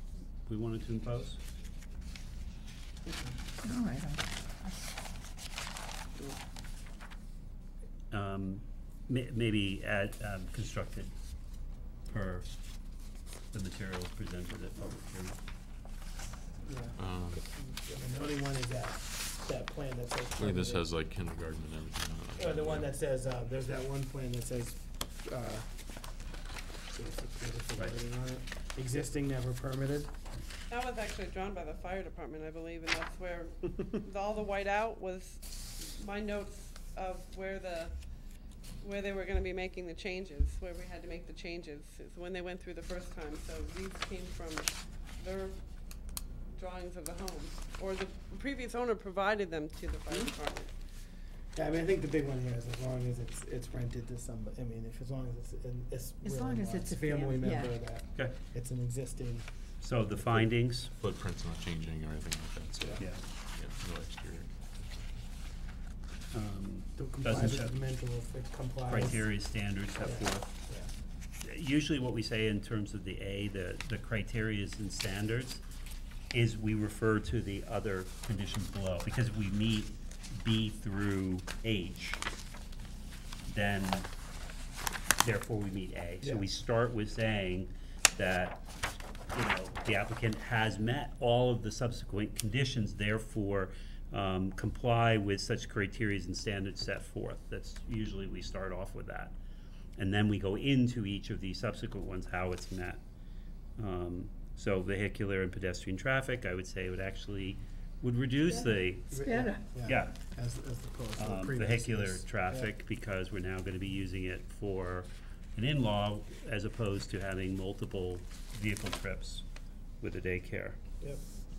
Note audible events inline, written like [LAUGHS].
we wanted to impose? No, I don't. um, ma- maybe add, um, constructed per the materials presented at public hearing. Yeah. Um, And The only one is that, that plan that says. I think this has like kindergarten and everything. on it. Or the one that says, uh, there's that one plan that says, uh, see if it's beautiful Right. writing on it. existing never [LAUGHS] permitted. That was actually drawn by the fire department, I believe, and [LAUGHS] that's where the- all the white out was my notes of where the, where they were gonna be making the changes, where we had to make the changes, is when they went through the first time, so these came from their drawings of the home, or the previous owner provided them to the Hmm? fire department. Yeah, I mean, I think the big one here is as long as it's, it's rented to somebody, I mean, if, as long as it's, in- it's. As really long as not it's a Family fam- yeah. member that, Okay, it's an existing, so the findings, Footprint's not changing or anything like that, so. Yeah. yeah, Yeah, no exterior. um, to comply doesn't with the show mental, it complies. criteria, standards, set forth. Yeah. Usually what we say in terms of the A, the, the criteria and standards, is we refer to the other conditions below, because we meet B through H, then therefore we meet A. So we Yeah. start with saying that, you know, the applicant has met all of the subsequent conditions, therefore um, comply with such criteria and standards set forth. That's usually, we start off with that. And then we go into each of the subsequent ones, how it's met. Um, So vehicular and pedestrian traffic, I would say, would actually, would reduce the, It's better. yeah, As, as opposed to the um, previous. vehicular is- traffic, because we're now gonna be using it for an in-law as opposed to having multiple vehicle trips with a daycare. yeah, Yep.